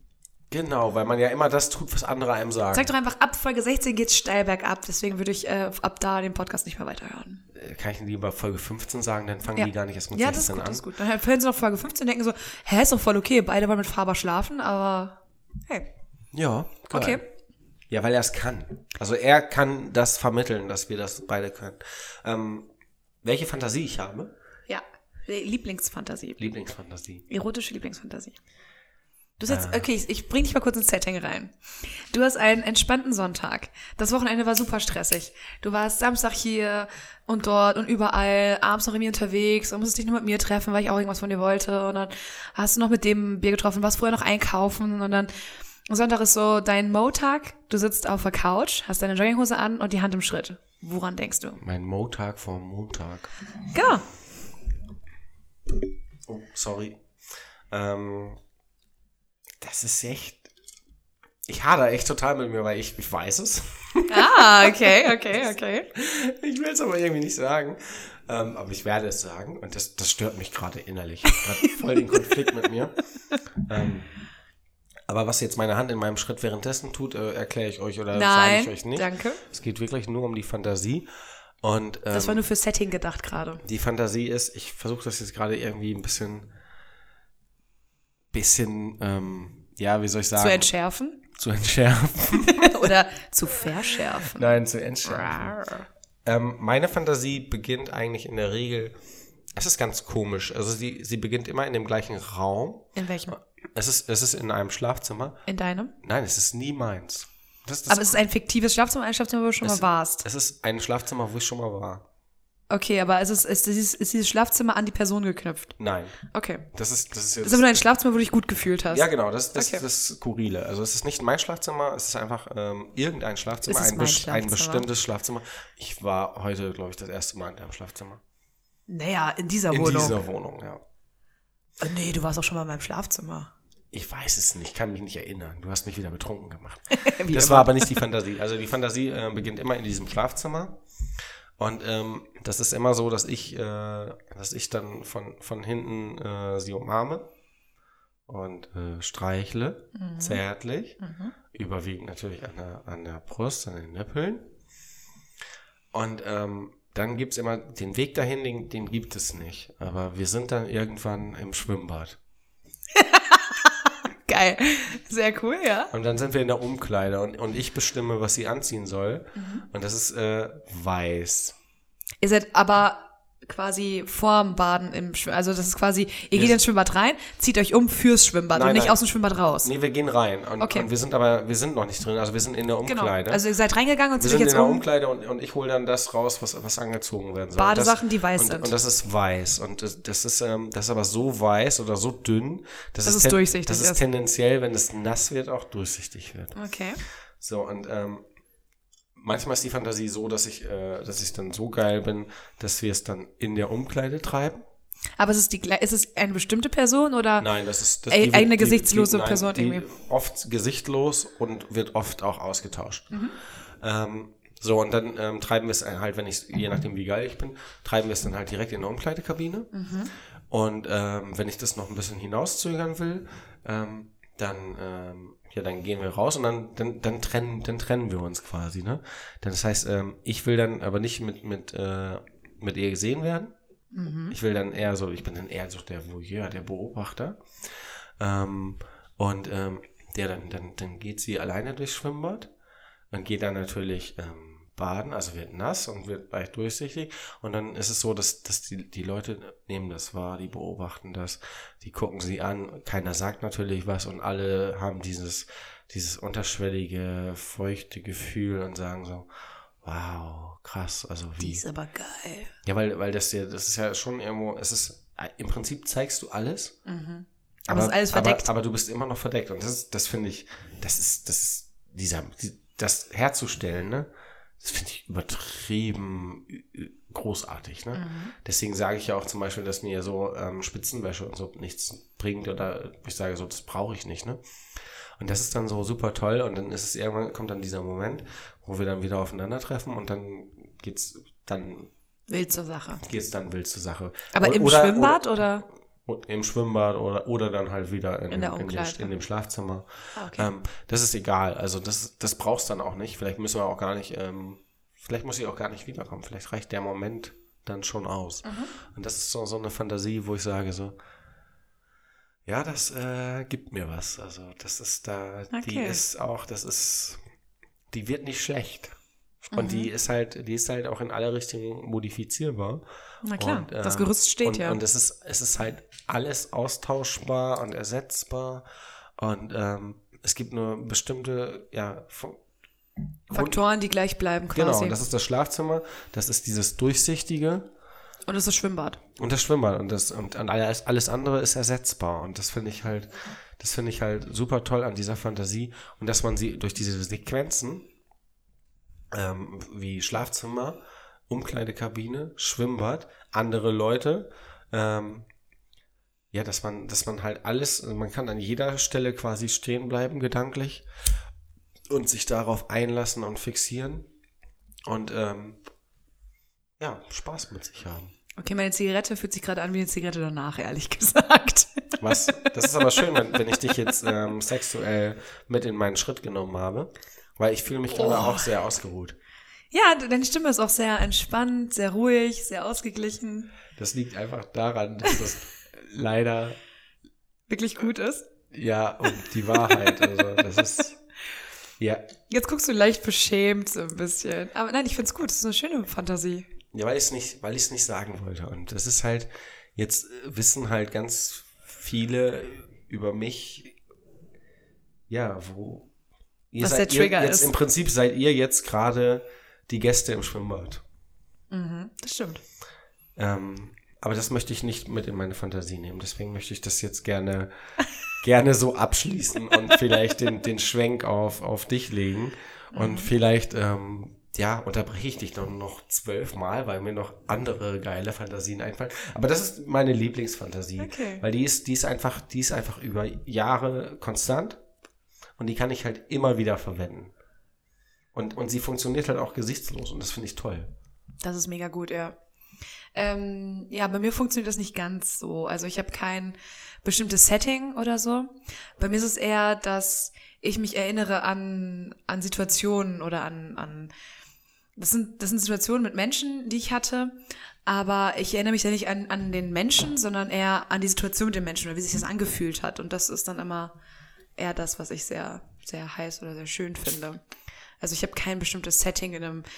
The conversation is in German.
genau, weil man ja immer das tut, was andere einem sagen. Sag doch einfach, ab Folge 16 geht's steil bergab, deswegen würde ich äh, ab da den Podcast nicht mehr weiterhören. Äh, Kann ich lieber Folge 15 sagen, dann fangen die gar nicht erst mit ja, das ist 16 gut, an. das ist gut. Dann hören sie noch Folge 15 und denken so, hä, ist doch voll okay, beide wollen mit Faber schlafen, aber hey. Ja, geil. Okay. Ja, weil er es kann. Also er kann das vermitteln, dass wir das beide können. Ähm, welche Fantasie ich habe? Ja, Lieblingsfantasie. Lieblingsfantasie. Erotische Lieblingsfantasie. Du hast Ah. jetzt, okay, ich, ich bring dich mal kurz ins Setting rein. Du hast einen entspannten Sonntag. Das Wochenende war super stressig. Du warst Samstag hier und dort und überall, abends noch irgendwie unterwegs und musstest dich nur mit mir treffen, weil ich auch irgendwas von dir wollte. Und dann hast du noch mit dem ein Bier getroffen, warst vorher noch einkaufen und dann Sonntag ist so dein Mo-Tag. Du sitzt auf der Couch, hast deine Jogginghose an und die Hand im Schritt. Woran denkst du? Mein Montag vor Montag. Genau. Oh, sorry. Ähm, das ist echt. Ich hader echt total mit mir, weil ich, ich weiß es. Ah, okay, okay, okay. Ich will es aber irgendwie nicht sagen. Ähm, aber ich werde es sagen. Und das, das stört mich gerade innerlich. Ich hab grad voll den Konflikt mit mir. Ähm, aber was jetzt meine Hand in meinem Schritt währenddessen tut, äh, erkläre ich euch oder sage ich Nein, euch nicht. danke. Es geht wirklich nur um die Fantasie. Und ähm, Das war nur für Setting gedacht gerade. die Fantasie ist, ich versuche das jetzt gerade irgendwie ein bisschen, bisschen, ähm, ja, wie soll ich sagen, Zu entschärfen zu entschärfen. oder zu verschärfen. Nein, zu entschärfen. Rar. Ähm, meine Fantasie beginnt eigentlich in der Regel, es ist ganz komisch. Also sie, sie beginnt immer in dem gleichen Raum. In welchem? Es ist, es ist in einem Schlafzimmer. In deinem? Nein, es ist nie meins. Das, das, Aber es ist ein fiktives Schlafzimmer, ein Schlafzimmer, wo du schon mal warst. es ist ein Schlafzimmer, wo ich schon mal war. Okay, aber es ist, ist, dieses, ist dieses Schlafzimmer an die Person geknüpft. Nein. Okay. Das ist, das ist Das jetzt. ist aber nur ein Schlafzimmer, wo du dich gut gefühlt hast. ja, genau, das ist das, Okay. das Skurrile. Also es ist nicht mein Schlafzimmer, es ist einfach ähm, irgendein Schlafzimmer, Es ist ein, mein best- ein Schlafzimmer. bestimmtes Schlafzimmer. Ich war heute, glaube ich, das erste Mal in deinem Schlafzimmer. Naja, in dieser In Wohnung. dieser Wohnung, ja. Äh, Nee, du warst auch schon mal in meinem Schlafzimmer. Ich weiß es nicht, kann mich nicht erinnern. Du hast mich wieder betrunken gemacht. Wie das immer. war aber nicht die Fantasie. Also die Fantasie äh, beginnt immer in diesem Schlafzimmer. Und ähm, das ist immer so, dass ich, äh, dass ich dann von, von hinten äh, sie umarme und äh, streichle, Mhm. zärtlich, überwiegend natürlich an der, an der Brust, an den Nippeln. Und ähm, dann gibt es immer den Weg dahin, den, den gibt es nicht. Aber wir sind dann irgendwann im Schwimmbad. Geil. Sehr cool, ja. Und dann sind wir in der Umkleide und, und ich bestimme, was sie anziehen soll. Mhm. Und das ist äh, weiß. Ihr seid aber quasi vorm Baden im Schwimmbad. Also das ist quasi, ihr geht sind- ins Schwimmbad rein, zieht euch um fürs Schwimmbad Nein, und nicht nein. aus dem Schwimmbad raus. Nee, wir gehen rein. Und, Okay. und wir sind aber, wir sind noch nicht drin. Also wir sind in der genau. Umkleide. Also ihr seid reingegangen und wir zieht euch sind in jetzt der um. Umkleide und, und ich hole dann das raus, was, was angezogen werden soll. Badesachen, das, die weiß und, sind. Und das ist weiß. Und das, das ist ähm, das ist aber so weiß oder so dünn, dass Dass es, es ten- durchsichtig dass es ist. tendenziell, wenn es nass wird, auch durchsichtig wird. Okay. So, und ähm, manchmal ist die Fantasie so, dass ich, äh, dass ich dann so geil bin, dass wir es dann in der Umkleide treiben. Aber ist es, die, gle- ist es eine bestimmte Person oder? Nein, das ist das Ey, die- e- eigene die- die, gesichtslose nein, Person die irgendwie. Oft gesichtlos und wird oft auch ausgetauscht. Mhm. Ähm, so, und dann ähm, treiben wir es halt, wenn ich, je nachdem wie geil ich bin, treiben wir es dann halt direkt in der Umkleidekabine. Mhm. Und ähm, wenn ich das noch ein bisschen hinauszögern will, ähm, dann, ähm, ja, dann gehen wir raus und dann, dann, dann trennen, dann trennen wir uns quasi, ne? Dann, das heißt, ähm, ich will dann aber nicht mit, mit, äh, mit ihr gesehen werden. Mhm. Ich will dann eher so, ich bin dann eher so der Voyeur, der Beobachter. Ähm, und ähm, ja, dann, dann, dann geht sie alleine durchs Schwimmbad und geht dann natürlich ähm, baden, also wird nass und wird leicht durchsichtig. Und dann ist es so, dass, dass die, die Leute nehmen das wahr, die beobachten das, die gucken sie an, keiner sagt natürlich was und alle haben dieses, dieses unterschwellige, feuchte Gefühl und sagen so, wow, krass, also wie. Die ist aber geil. Ja, weil, weil das ja, das ist ja schon irgendwo, es ist, im Prinzip zeigst du alles. Mhm. Aber es ist alles verdeckt. Aber, aber du bist immer noch verdeckt. Und das, ist- das finde ich, das ist, das ist dieser, die, das herzustellen, ne? Das finde ich übertrieben ü- ü- großartig, Mhm. ne? Deswegen sage ich ja auch zum Beispiel, dass mir so ähm, Spitzenwäsche und so nichts bringt oder ich sage so, das brauche ich nicht, ne? Und das ist dann so super toll und dann ist es irgendwann, kommt dann dieser Moment, wo wir dann wieder aufeinandertreffen und dann geht's, dann Wild zur Sache. geht's dann wild zur Sache. Aber O- im oder- Schwimmbad oder, oder? Und Im Schwimmbad oder, oder dann halt wieder in, In der in, dem, Umkleide. in dem Schlafzimmer. Ah, okay. Ähm, das ist egal. Also das, das brauchst dann auch nicht. Vielleicht müssen wir auch gar nicht, ähm, vielleicht muss ich auch gar nicht wiederkommen. Vielleicht reicht der Moment dann schon aus. Mhm. Und das ist so, so eine Fantasie, wo ich sage so, ja, das äh, gibt mir was. Also das ist da, die Okay. ist auch, das ist, die wird nicht schlecht. Und Mhm. die ist halt, die ist halt auch in alle Richtungen modifizierbar. Na klar, Und, das ähm, Gerüst steht und, ja. Und es ist, es ist halt alles austauschbar und ersetzbar. Und ähm, es gibt nur bestimmte, ja, Fu- Faktoren, die gleich bleiben genau, quasi. und das ist das Schlafzimmer, das ist dieses Durchsichtige und das ist Schwimmbad. und das Schwimmbad und das und an alles, alles andere ist ersetzbar. Und das finde ich halt, das finde ich halt super toll an dieser Fantasie. Und dass man sie durch diese Sequenzen ähm, wie Schlafzimmer, Umkleidekabine, Schwimmbad, andere Leute. Ähm, ja, dass man, dass man halt alles, also man kann an jeder Stelle quasi stehen bleiben, gedanklich, und sich darauf einlassen und fixieren und ähm, ja, Spaß mit sich haben. Okay, meine Zigarette fühlt sich gerade an wie eine Zigarette danach, ehrlich gesagt. Was? Das ist aber schön, wenn, wenn ich dich jetzt ähm, sexuell mit in meinen Schritt genommen habe, weil ich fühle mich gerade auch sehr ausgeruht. ja, de- deine Stimme ist auch sehr entspannt, sehr ruhig, sehr ausgeglichen. Das liegt einfach daran, dass das leider Wirklich gut ist. ja um die Wahrheit. Also das ist ja, Jetzt guckst du leicht beschämt so ein bisschen. Aber nein, ich find's gut. Das ist eine schöne Fantasie. ja weil ich es nicht, weil ich es nicht sagen wollte. Und das ist halt jetzt äh, wissen halt ganz viele über mich. Ja, wo ihr Was der ihr- Trigger jetzt, ist. Im Prinzip seid ihr jetzt gerade die Gäste im Schwimmbad. Mhm, das stimmt. Ähm, aber das möchte ich nicht mit in meine Fantasie nehmen. Deswegen möchte ich das jetzt gerne, gerne so abschließen und vielleicht den, den Schwenk auf, auf dich legen. Und vielleicht, ähm, ja, unterbreche ich dich noch, noch zwölfmal, weil mir noch andere geile Fantasien einfallen. Aber das ist meine Lieblingsfantasie. Okay. Weil die ist, die ist einfach, die ist einfach über Jahre konstant und die kann ich halt immer wieder verwenden. Und, und sie funktioniert halt auch gesichtslos und das finde ich toll. Das ist mega gut, ja. Ähm, ja, bei mir funktioniert das nicht ganz so. Also ich habe kein bestimmtes Setting oder so. Bei mir ist es eher, dass ich mich erinnere an, an Situationen oder an, an das sind, das sind Situationen mit Menschen, die ich hatte, aber ich erinnere mich ja nicht an, an den Menschen, sondern eher an die Situation mit den Menschen oder wie sich das angefühlt hat. Und das ist dann immer eher das, was ich sehr, sehr heiß oder sehr schön finde. Also ich habe kein bestimmtes Setting in einem,